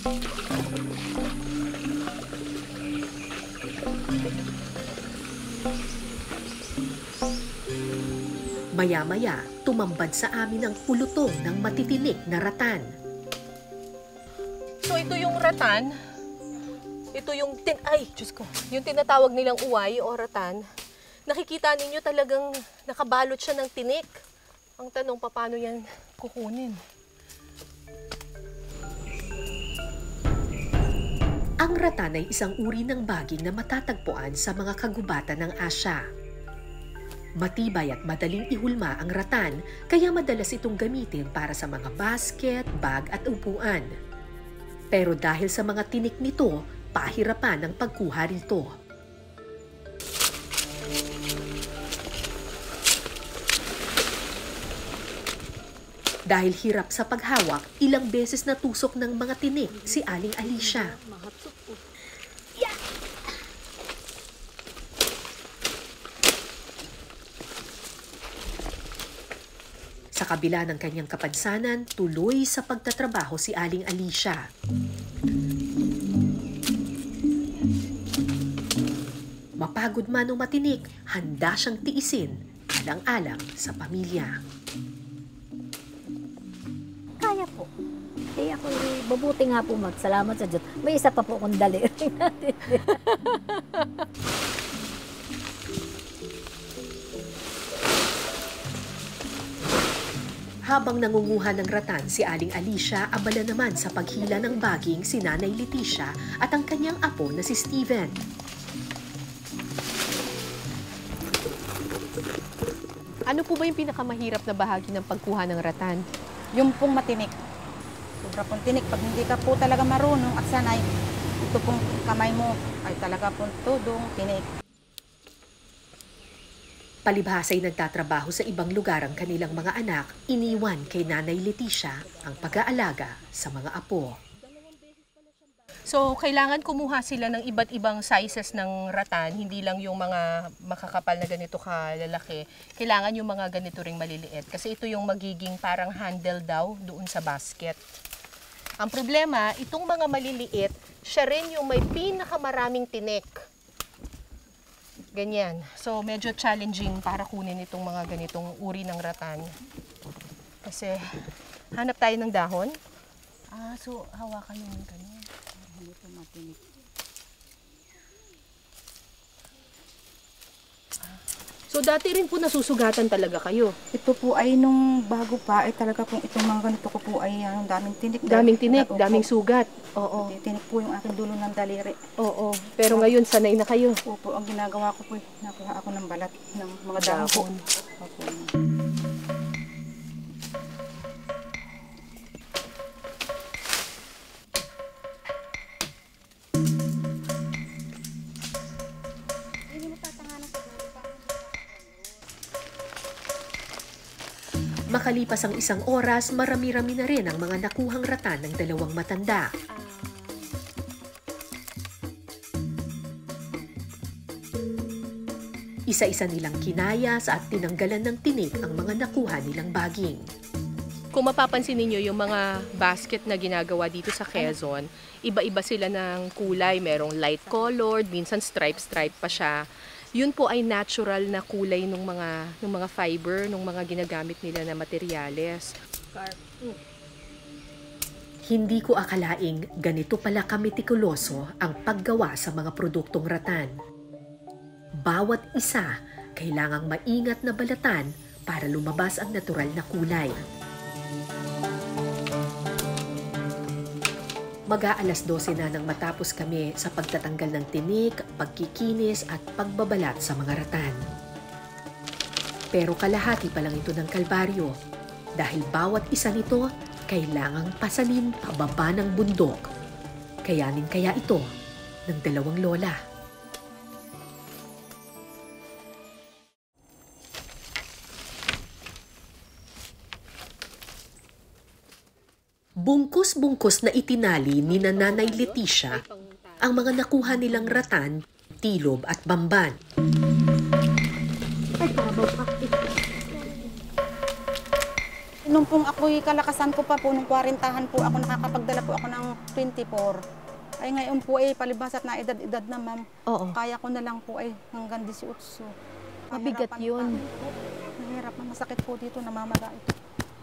Maya-maya, tumambad sa amin ang pulutong ng matitinik na ratan. So ito yung ratan. Ito yung tin ay, Diyos ko. Yung tinatawag nilang uway o ratan. Nakikita ninyo talagang nakabalot siya ng tinik. Ang tanong paano yan kukunin? Ang ratan ay isang uri ng baging na matatagpuan sa mga kagubatan ng Asya. Matibay at madaling ihulma ang ratan, kaya madalas itong gamitin para sa mga basket, bag at upuan. Pero dahil sa mga tinik nito, pahirapan ang pagkuha rito. Dahil hirap sa paghawak, ilang beses natusok ng mga tinik si Aling Alicia. Kabila ng kanyang kapansanan, tuloy sa pagtatrabaho si Aling Alicia. Mapagod man o matinik, handa siyang tiisin, alang-alang sa pamilya. Kaya po. Kaya ako, eh, mabuti nga po magsalamat sa Diyos. May isa pa po akong daliri natin. Habang nangunguha ng ratan si Aling Alicia, abala naman sa paghila ng baging si Nanay Leticia at ang kanyang apo na si Steven. Ano po ba yung pinakamahirap na bahagi ng pagkuha ng ratan? Yung pong matinik. Sobra pong tinik. Pag hindi ka po talaga marunong at sanay, ito pong kamay mo ay talaga pong tudong tinik. Palibhasa'y nagtatrabaho sa ibang lugar ang kanilang mga anak, iniwan kay Nanay Leticia ang pag-aalaga sa mga apo. So, kailangan kumuha sila ng iba't ibang sizes ng ratan, hindi lang yung mga makakapal na ganito kalalaki. Kailangan yung mga ganito ring maliliit. Kasi ito yung magiging parang handle daw doon sa basket. Ang problema, itong mga maliliit, siya rin yung may pinakamaraming tinik. Ganyan. So, medyo challenging para kunin itong mga ganitong uri ng ratan. Kasi, hanap tayo ng dahon. Ah, so, hawakan mo ng ganyan. Ito matinik. So dati rin po nasusugatan talaga kayo. Ito po ay nung bago pa ay talaga pong itong mga ganito ko po ay ang daming tinik. Daming tinik, Opo. daming sugat. Oo. Tinik po yung aking dulo ng daliri. Oo. Pero ngayon sanay na kayo. Opo, ang ginagawa ko po, nakuha ako ng balat ng mga dahon. Dahon. Opo. Makalipas ang isang oras, marami-rami na rin ang mga nakuhang ratan ng dalawang matanda. Isa-isa nilang kinayas at tinanggalan ng tinik ang mga nakuha nilang baging. Kung mapapansin ninyo yung mga basket na ginagawa dito sa Quezon, iba-iba sila ng kulay. Merong light colored, minsan stripe-stripe pa siya. Yun po ay natural na kulay ng mga ng mga fiber, ng mga ginagamit nila na materyales. Hindi ko akalaing ganito pala kamitikuloso ang paggawa sa mga produktong ratan. Bawat isa kailangang maingat na balatan para lumabas ang natural na kulay. Mag-aalas 12 na nang matapos kami sa pagtatanggal ng tinik, pagkikinis at pagbabalat sa mga ratan. Pero kalahati pa lang ito ng kalbaryo dahil bawat isa nito kailangang pasanin pababa ng bundok. Kayanin kaya ito ng dalawang lola. Bungkus-bungkus na itinali ni Nanay Leticia ang mga nakuha nilang ratan, tilob at bamban. Nung pong ako'y kalakasan ko pa po, nung 40 po ako, nakakapagdala po ako ng 24. Ay ngayon po ay palibas at na edad-edad na ma'am. Oo. Kaya ko na lang po ay hanggang 18. Mabigat yun. pa. Mahirap na masakit po dito, namamaga ito.